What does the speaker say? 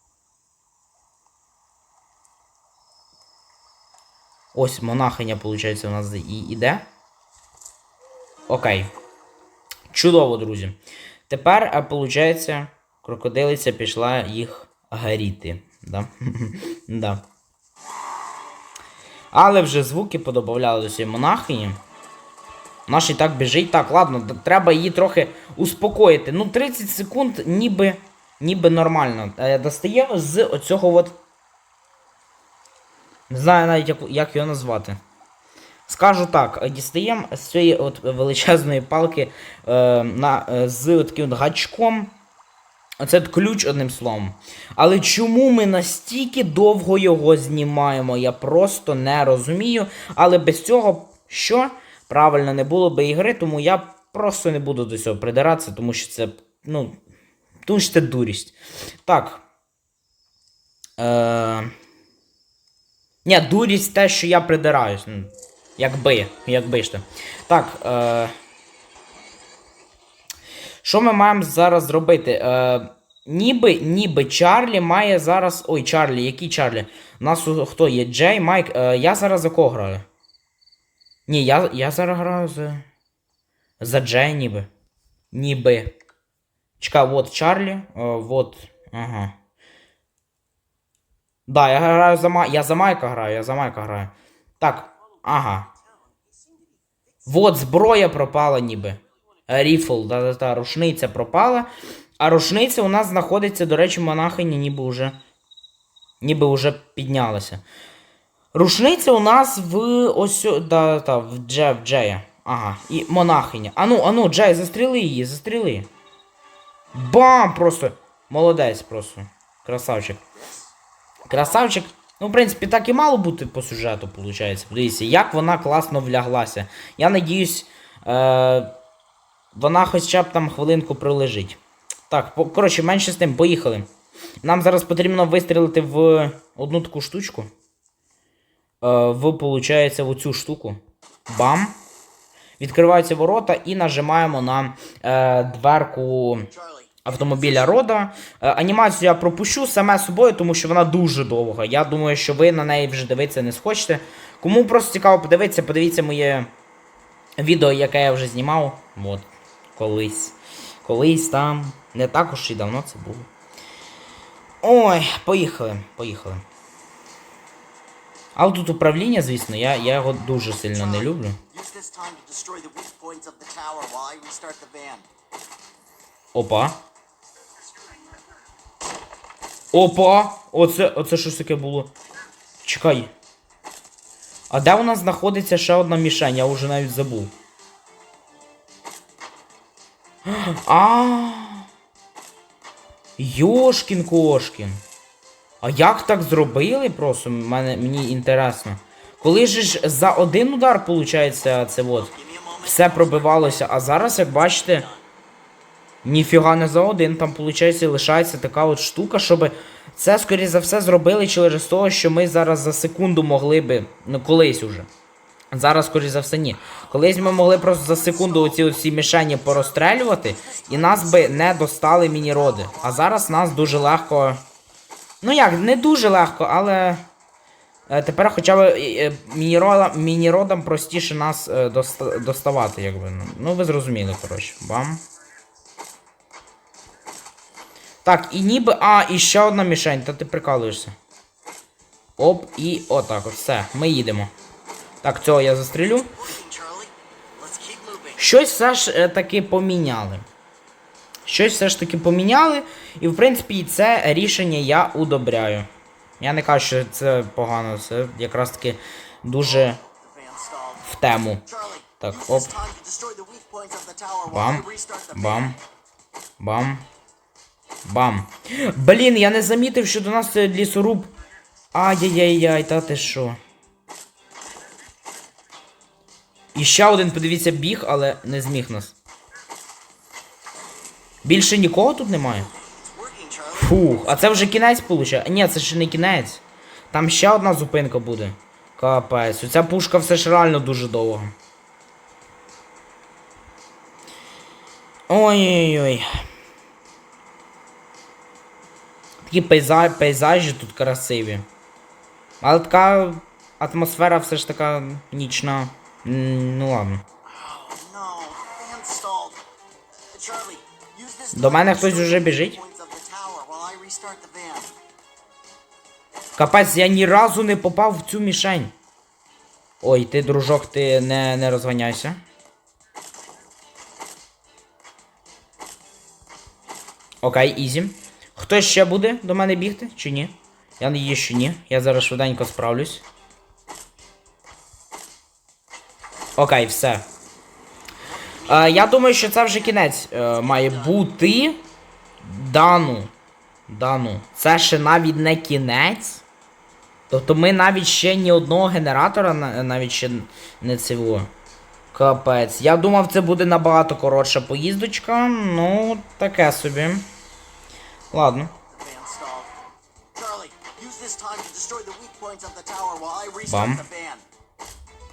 Ось монахиня, виходить, у нас і іде. Окей. Чудово, друзі. Тепер, виходить, крокодилиця пішла їх гаріти. Да? да. Але вже звуки подобавляли до цієї монахині. Наш і так біжить. Так, ладно, треба її трохи успокоїти. Ну, 30 секунд ніби, ніби нормально. Е, достаємо з оцього от. Не знаю навіть, як, як його назвати. Скажу так, е, дістаємо з цієї от величезної палки е, на, е, з таким от гачком. Це ключ одним словом. Але чому ми настільки довго його знімаємо? Я просто не розумію. Але без цього що? Правильно, не було би ігри, тому я просто не буду до цього придиратися, тому що це. Ну. Тому що це дурість. Так. Е... Ні, дурість те, що я придираюсь. Ну, Якби, якби ж то. Так. Е... Що ми маємо зараз зробити? Е, ніби, ніби Чарлі має зараз. Ой, Чарлі, який Чарлі? У нас хто є? Джей, Майк. Е, я зараз за кого граю? Ні, я, я зараз граю за. За Джей, ніби. Ніби. Чекай, от Чарлі. Е, вот. Ага. Да, я граю за Майка. Я за Майка граю, я за Майка граю. Так, ага. Вот зброя пропала ніби. Ріфл, да-да-да, рушниця пропала. А рушниця у нас знаходиться, до речі, монахиня ніби вже. Ніби вже піднялася. Рушниця у нас в ось. Да, да, в, Дже, в Джея. Ага. І монахиня. Ану, ану, Джей, застріли її, застріли. Бам! Просто. Молодець просто. Красавчик. Красавчик. Ну, в принципі, так і мало бути по сюжету, виходить. Подивіться, як вона класно вляглася. Я надіюсь, е- вона хоча б там хвилинку пролежить. Так, по- коротше, менше з тим, поїхали. Нам зараз потрібно вистрілити в одну таку штучку. Е, в, виходить, в оцю штуку. Бам. Відкриваються ворота і нажимаємо на е, дверку автомобіля Рода. Е, анімацію я пропущу саме собою, тому що вона дуже довга. Я думаю, що ви на неї вже дивитися не схочете. Кому просто цікаво подивитися, подивіться моє відео, яке я вже знімав. От, колись. Колись там. Не так уж і давно це було. Ой, поїхали, поїхали. Але тут управління, звісно, я, я його дуже сильно не люблю. Use Опа! Оце, оце щось таке було. Чекай. А де у нас знаходиться ще одна мішень? Я вже навіть забув. А. Йошкін кошкін. А як так зробили просто? Мене, мені інтересно. Коли ж за один удар, виходить, це от, все пробивалося, а зараз, як бачите, ніфіга не за один, там, виходить, лишається така от штука, щоб це, скоріше за все, зробили через того, що ми зараз за секунду могли би, ну колись уже. Зараз, скоріше за все, ні. Колись ми могли просто за секунду оці оці мішені порозстрелювати, і нас би не достали мініроди. А зараз нас дуже легко. Ну як, не дуже легко, але. е, Тепер хоча б е, мініродам, простіше нас е, доста- доставати, якби. Ну, ну ви зрозуміли, коротше. Бам. Так, і ніби. А, і ще одна мішень, та ти прикалуєшся. Оп, і отак, от все, ми їдемо. Так, цього я застрілю. Щось все ж е, таки поміняли. Щось все ж таки поміняли. І в принципі це рішення я удобряю. Я не кажу, що це погано, це якраз таки дуже в тему. Так, оп. Бам. Бам. Бам. Бам. Блін, я не замітив, що до нас стоїть лісоруб. Ай-яй-яй-яй, та ти що? І ще один, подивіться, біг, але не зміг нас. Більше нікого тут немає? Фух, а це вже кінець получає? Ні, це ще не кінець. Там ще одна зупинка буде. Капець. Оця пушка все ж реально дуже довго. Ой-ой-ой. Такі пейза... пейзажі тут красиві. Але така атмосфера все ж така нічна. Ну ладно. До мене хтось уже біжить? Капець, я ні разу не попав в цю мішень. Ой, ти, дружок, ти не, не розганяйся. Окей, ізі. Хто ще буде до мене бігти, чи ні? Я не що ні. Я зараз швиденько справлюсь. Окей, все. Е, я думаю, що це вже кінець е, має бути. Дану. Дану. Це ще навіть не кінець. Тобто ми навіть ще ні одного генератора навіть ще не цього. Капець. Я думав, це буде набагато коротша поїздочка. Ну, таке собі. Ладно. Van.